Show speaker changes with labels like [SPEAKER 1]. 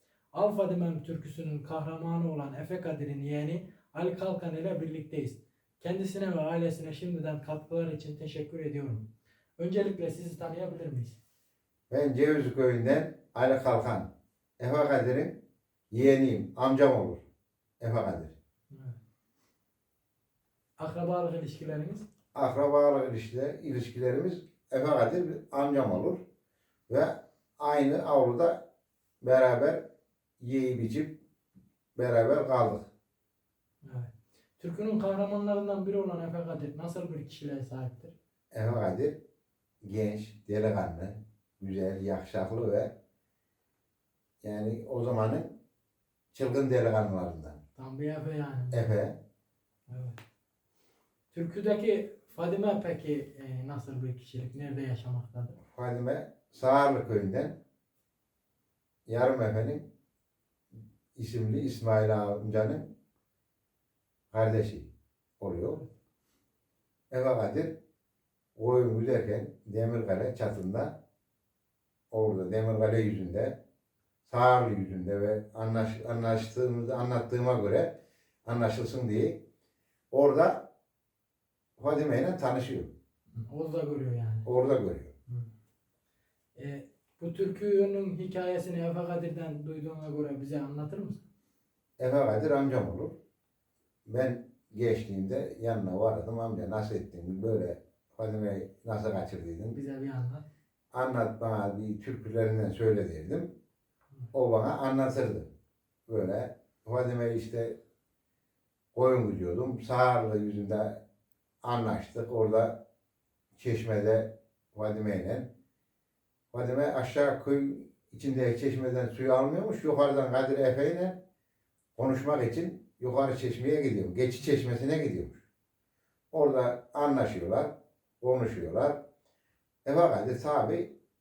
[SPEAKER 1] Al Fadimem türküsünün kahramanı olan Efe Kadir'in yeğeni Ali Kalkan ile birlikteyiz. Kendisine ve ailesine şimdiden katkılar için teşekkür ediyorum. Öncelikle sizi tanıyabilir miyiz?
[SPEAKER 2] Ben Cevizli köyünden Ali Kalkan. Efe Kadir'in yeğeniyim. Amcam olur. Efe Kadir.
[SPEAKER 1] Akrabalık ilişkileriniz?
[SPEAKER 2] Akrabalık ilişkiler, ilişkilerimiz Efe Kadir bir amcam olur. Ve aynı avluda beraber yiyip içip beraber kaldık.
[SPEAKER 1] Evet. Türkünün kahramanlarından biri olan Efe Kadir nasıl bir kişiliğe sahiptir?
[SPEAKER 2] Efe Kadir genç, delikanlı, güzel, yakışıklı ve yani o zamanın çılgın delikanlılarından.
[SPEAKER 1] Tam bir Efe yani.
[SPEAKER 2] Efe,
[SPEAKER 1] Evet. Türküdeki Fadime peki e, nasıl bir kişilik? Nerede yaşamaktadır?
[SPEAKER 2] Fadime Sağırlı köyünden Yarım Efe'nin isimli İsmail amcanın kardeşi oluyor. Efe Kadir koyun güderken Demirkale çatında orada Demirkale yüzünde Sağırlı yüzünde ve anlaş, anlaştığımızı anlattığıma göre anlaşılsın diye orada Fadime ile tanışıyor.
[SPEAKER 1] Orada görüyor yani.
[SPEAKER 2] Orada görüyor.
[SPEAKER 1] E, bu türkünün hikayesini Efe Kadir'den duyduğuna göre bize anlatır mısın?
[SPEAKER 2] Efe Kadir amcam olur. Ben geçtiğimde yanına vardım. Amca nasıl ettin? Böyle Fadime'yi nasıl kaçırdıydın?
[SPEAKER 1] Bize bir anlat.
[SPEAKER 2] Anlat bana bir türkülerinden söyle derdim. O bana anlatırdı. Böyle Fadime işte koyun gidiyordum. Sağırlı yüzünde anlaştık. Orada çeşmede Fadime ile. Fadime aşağı köy içindeki çeşmeden suyu almıyormuş. Yukarıdan Kadir Efe ile konuşmak için yukarı çeşmeye gidiyor. Geçi çeşmesine gidiyormuş. Orada anlaşıyorlar, konuşuyorlar. Efe Kadir tabi